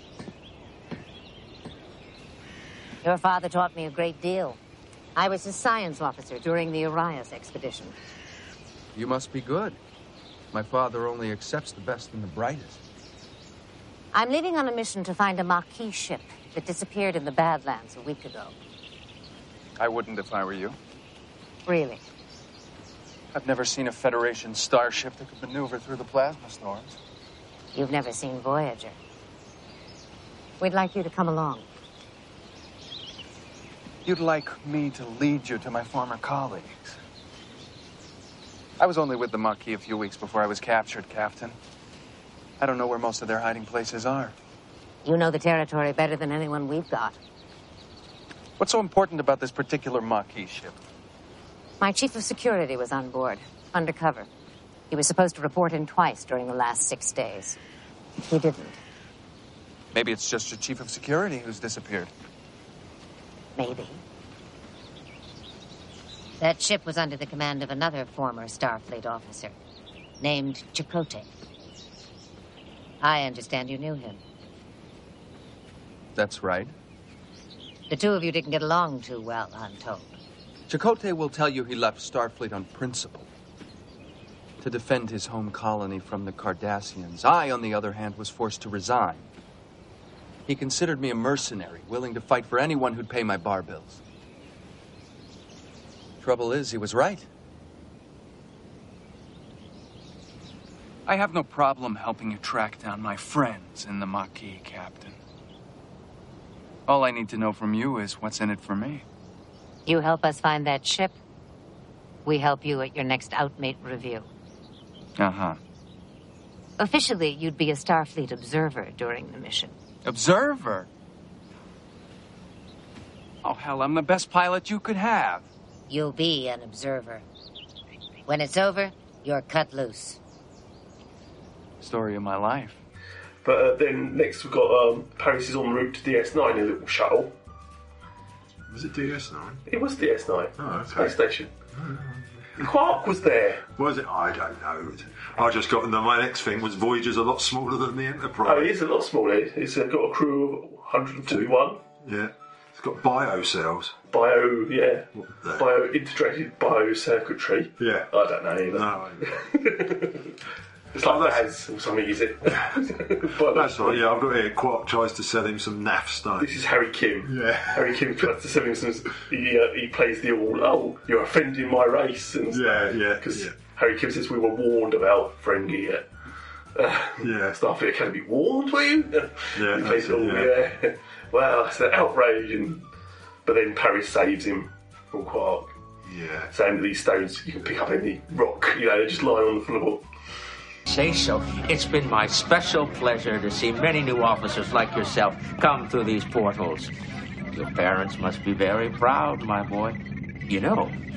Your father taught me a great deal. I was his science officer during the Arias expedition. You must be good. My father only accepts the best and the brightest. I'm leaving on a mission to find a Maquis ship that disappeared in the Badlands a week ago. I wouldn't if I were you. Really? I've never seen a Federation starship that could maneuver through the plasma storms. You've never seen Voyager. We'd like you to come along. You'd like me to lead you to my former colleagues. I was only with the Maquis a few weeks before I was captured, Captain. I don't know where most of their hiding places are. You know the territory better than anyone we've got. What's so important about this particular Maquis ship? My chief of security was on board, undercover. He was supposed to report in twice during the last six days. He didn't. Maybe it's just your chief of security who's disappeared. Maybe. That ship was under the command of another former Starfleet officer named Chakotay. I understand you knew him. That's right. The two of you didn't get along too well, I'm told. Chakotay will tell you he left Starfleet on principle. To defend his home colony from the Cardassians. I, on the other hand, was forced to resign. He considered me a mercenary, willing to fight for anyone who'd pay my bar bills. Trouble is, he was right. I have no problem helping you track down my friends in the Maquis, Captain. All I need to know from you is what's in it for me. You help us find that ship. We help you at your next outmate review. Uh huh. Officially, you'd be a Starfleet observer during the mission. Observer? Oh, hell, I'm the best pilot you could have. You'll be an observer. When it's over, you're cut loose. Story of my life. But uh, then next we've got um, Paris is en route to the S9 in a little shuttle. Was it DS9? It was the S9 Oh, okay. Oh. space station. Quark was there. Was it? I don't know. I just got. No, my next thing was Voyager's a lot smaller than the Oh, it Enterprise. is a lot smaller. It's uh, got a crew of 141 yeah. It's got bio cells. bio, yeah, the- bio integrated bio circuitry. Yeah. I don't know either. No, It's like Oh, that that's- has or something, is it? But that's all. Yeah, I've got here. Quark tries to sell him some naff This stones. is Harry Kim. Yeah. Harry Kim tries to sell him some. He, uh, he plays the all, oh, you're offending my race. And Yeah, yeah, Because yeah. Harry Kim says we were warned about friendly. Uh, Yeah. Starfleet Academy warned, were you? Yeah, he plays that's it all, it, yeah. Wow, it's an outrage. And, but then Paris saves him from Quark, Yeah. saying that these stones, you can pick up any rock, you know, they're just lying on the floor. say so. It's been my special pleasure to see many new officers like yourself come through these portholes. Your parents must be very proud, my boy. You know,